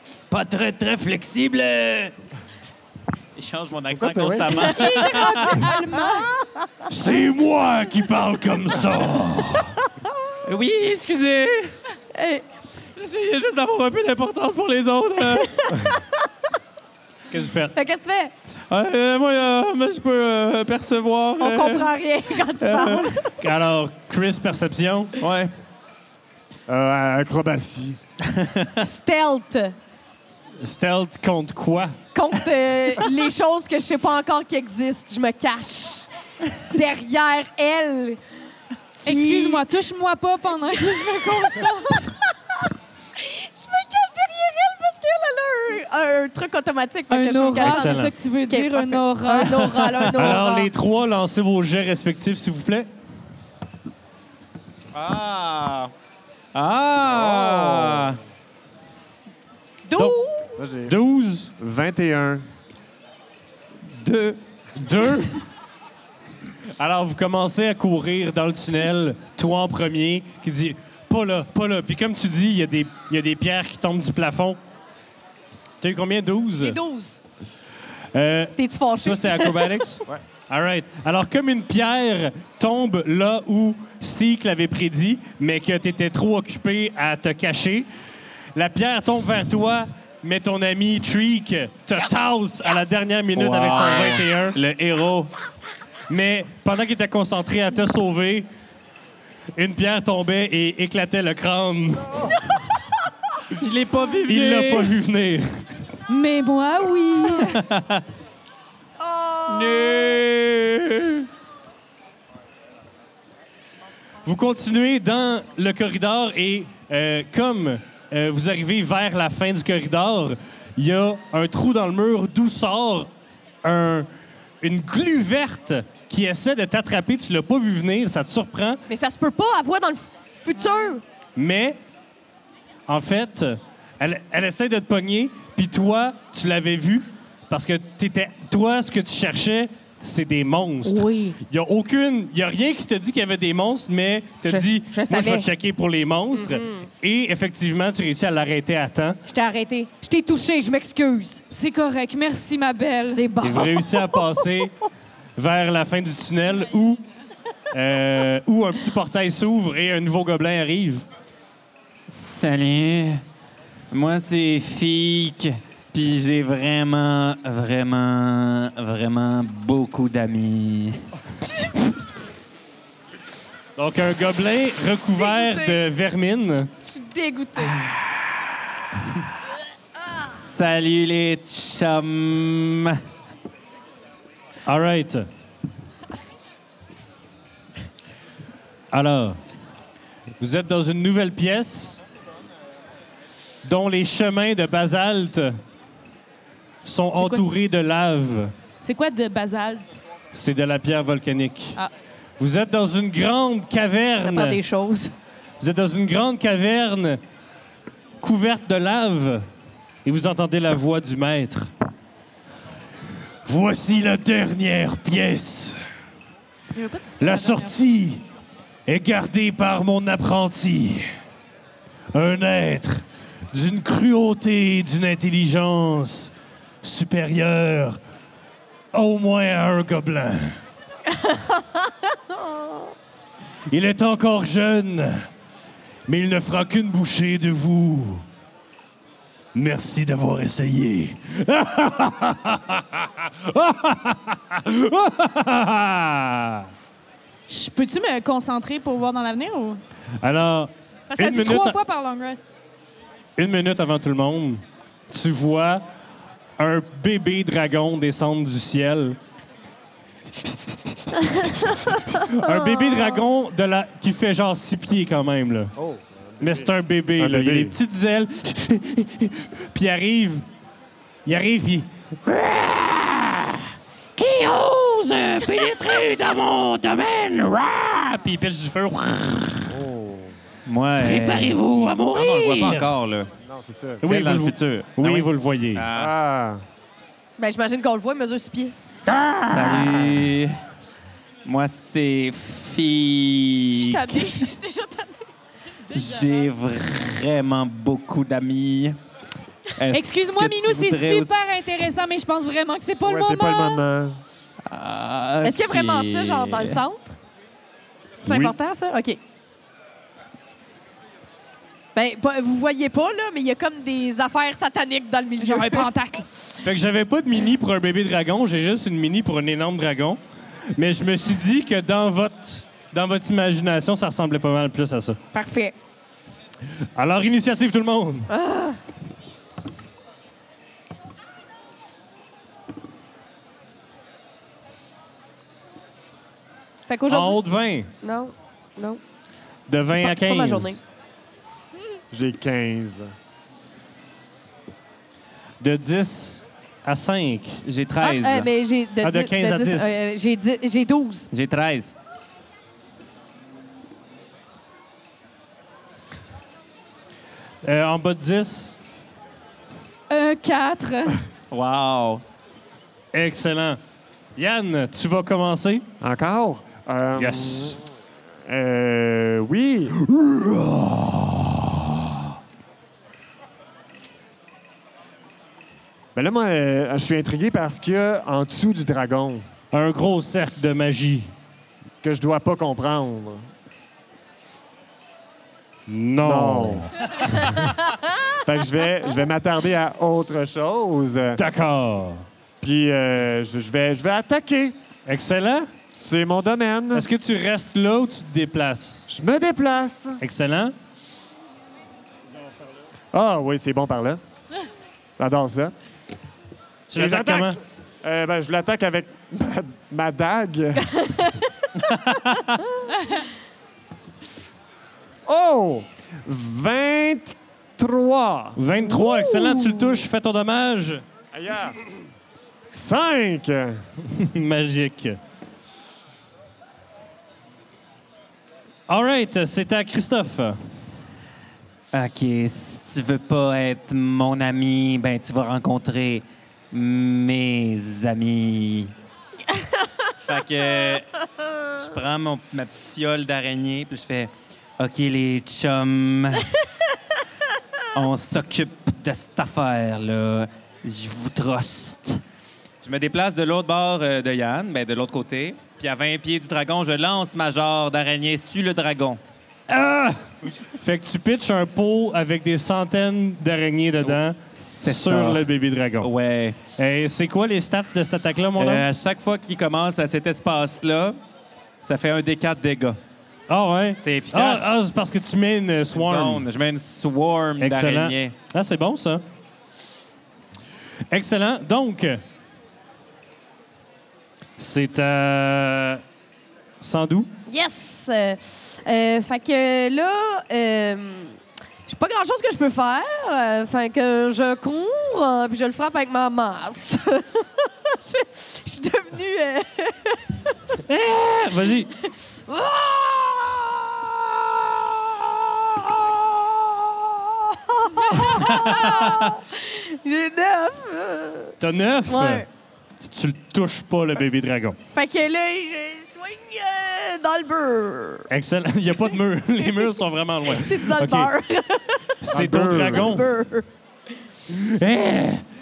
pas très très flexible. Il change mon accent Pourquoi t'as- constamment. C'est moi qui parle comme ça! Euh, oui, excusez. Eh. J'essayais juste d'avoir un peu d'importance pour les autres. Euh, Qu'est-ce que vous faites? Fait que Qu'est-ce que tu fais? euh, moi, euh, moi, je peux euh, percevoir. On euh, comprend rien quand tu parles. Alors, Chris, perception. Ouais. Euh, acrobatie. Stealth. Stealth compte quoi? Compte euh, les choses que je sais pas encore qui existent. Je me cache derrière elle. qui- Excuse-moi, touche-moi pas pendant que je me concentre. Je me cache derrière elle parce qu'elle elle a un, un truc automatique. fait que Un je me aura, cache. Excellent. c'est ça que tu veux Ok, dire, un parfait. Ah. aura. Un aura, un aura. Alors, les trois, lancez vos jets respectifs, s'il vous plaît. Ah. Ah. Douze. Là, j'ai 12, 21. Deux. 2. Alors, vous commencez à courir dans le tunnel, toi en premier, qui dit pas là, pas là. Puis comme tu dis, il y, a des- il y a des pierres qui tombent du plafond. T'as eu combien? 12? 12. Euh, T'es-tu fâché? ça, c'est acrobatics? ouais. All right. Alors, comme une pierre tombe là où Seek l'avait prédit, mais que tu étais trop occupé à te cacher, la pierre tombe vers toi, mais ton ami Treek te tasse à la dernière minute Wow. avec son 21. Le héros. Mais pendant qu'il était concentré à te sauver, une pierre tombait et éclatait le crâne. Je l'ai pas vu Il l'a venir. pas vu venir. Mais moi, oui. Ah. Nul. Vous continuez dans le corridor et euh, comme euh, vous arrivez vers la fin du corridor, il y a un trou dans le mur d'où sort un- une glue verte qui essaie de t'attraper. Tu l'as pas vu venir, ça te surprend. Mais ça se peut pas avoir dans le f- futur. Mais, en fait, elle, elle essaie de te pogner, puis toi, tu l'avais vu, parce que t'étais, toi, ce que tu cherchais, c'est des monstres. Oui. Il y a aucune, il y a rien qui te dit qu'il y avait des monstres, mais tu Je- dit, je moi, je vais savais. checker pour les monstres. Et effectivement, tu réussis à l'arrêter à temps. Je t'ai arrêté. Je t'ai touché, je m'excuse. C'est correct. Merci, ma belle. C'est Et vous bon. réussissez à passer vers la fin du tunnel où, euh, où un petit portail s'ouvre et un nouveau gobelin arrive. Salut. Moi, c'est Fic. Puis j'ai vraiment, vraiment, vraiment beaucoup d'amis. Donc, un gobelin recouvert Dégoûté. de vermine. Je suis dégoûtée. Salut les chums. All right. Alors, vous êtes dans une nouvelle pièce dont les chemins de basalte sont quoi, entourés de lave. C'est quoi de basalte? C'est de la pierre volcanique. Ah. Vous êtes dans une grande Ça caverne. prend des choses. Vous êtes dans une grande caverne couverte de lave et vous entendez la voix du maître. Voici la dernière pièce. Il y avait pas de- c'est La dernière. sortie est gardée par mon apprenti. Un être d'une cruauté et d'une intelligence supérieure au moins à un gobelin. Il est encore jeune, mais il ne fera qu'une bouchée de vous. Merci d'avoir essayé. Je- Peux-tu me concentrer pour voir dans l'avenir ou? Alors, Parce que ça Une dit minute trois en- fois par long rest. une minute avant tout le monde, tu vois un bébé dragon descendre du ciel. un bébé dragon de la... qui fait genre six pieds quand même. Là. Mais c'est un bébé. Un là. Il a bébé. des petites ailes. puis il arrive. Il arrive, puis... il- Qui ose pénétrer dans mon domaine? Rah! Puis il pèse du feu. Moi. euh, Préparez-vous à ah non, on le voit mourir. pas encore, là. Non, c'est ça. C'est Oui, elle dans vous le le- futur. Oui, Ah vous le voyez. Ah, Ah, Ben, j'imagine qu'on le voit, il mesure six pieds. Salut. Moi, c'est fille. tannée. Je suis déjà tannée. J'ai vraiment beaucoup d'amis. Est-ce Excuse-moi, que tu Minou, c'est voudrais super aussi- intéressant, mais je pense vraiment que c'est pas, ouais, le c'est pas le moment. moment. Ah, Est-ce qu'il y a vraiment ça, ok. genre, dans le centre? C'est Oui. important, ça? OK. Ben, pas- vous voyez pas, là, mais il y a comme des affaires sataniques dans le milieu. Genre un pentacle. Fait que j'avais pas de mini pour un bébé dragon, j'ai juste une mini pour un énorme dragon. Mais je me suis dit que dans votre, dans votre imagination, ça ressemblait pas mal plus à ça. Parfait. Ah, Alors, initiative tout le monde! Fait En qu'aujourd'hui... haut de 20, Non, non. de 20 à pas- c'est pas ma 15. journée. J'ai 15. De 10 à 5. J'ai Ah, 13. euh, ben, j'ai de, Ah, de 10 15 à 10. euh, j'ai dix- j'ai 12. J'ai 13. Euh, en bas de 10, Un quatre. Wow. excellent. Yann, tu vas commencer? Encore? Euh, Yes. Euh, oui. Ben là, moi, euh, je suis intrigué parce qu'il y a en dessous du dragon Un gros cercle de magie. que je dois pas comprendre. Non. Non. fait que je vais, je vais m'attarder à autre chose. D'accord. Puis euh, je, je vais, je vais attaquer. Excellent. C'est mon domaine. Est-ce que tu restes là ou tu te déplaces? Je me déplace. Excellent. Ah oui, c'est bon par là. J'adore ça. Tu Et l'attaques j'attaque. comment? Euh, ben, je l'attaque avec ma, ma dague. oh! 23. 23, excellent, tu le touches, fais ton dommage. Ailleurs. 5. Magique. All right, c'est à Christophe. OK, si tu veux pas être mon ami, ben tu vas rencontrer mes amis. fait que je prends mon- ma petite fiole d'araignée puis je fais OK les chums. on s'occupe de cette affaire là. Je vous trust. Je me déplace de l'autre bord euh, de Yann, ben de l'autre côté, puis à 20 pieds du dragon, je lance ma jarre d'araignée sur le dragon. Fait que tu pitches un pot avec des centaines d'araignées dedans C'est sur ça. Oh, le bébé dragon. Ouais. Et c'est quoi les stats de cette attaque-là, mon homme? Euh, à chaque fois qu'il commence à cet espace-là, ça fait un des quatre dégâts. Ah, ouais. C'est efficace. Ah, ah, c'est parce que tu mets une swarm. Zone. Je mets une swarm Excellent. d'araignées. Ah, c'est bon, ça. Excellent. Donc, c'est à Sandou. Yes! Euh, euh, fait que là, euh, j'ai pas grand-chose que je peux faire. Euh, fait que je cours, euh, puis je le frappe avec ma masse. Je je suis devenue... euh, Ah, Vas-y. Ah! J'ai neuf! euh. T'as neuf. Ouais. Tu- Tu le touches pas, le bébé dragon. Fait que là, je swing euh, dans le beurre. Excellent. Il n'y a pas de mur. Les murs sont vraiment loin. J'ai dit dans le OK. beurre. C'est ton dragon. beurre. Eh!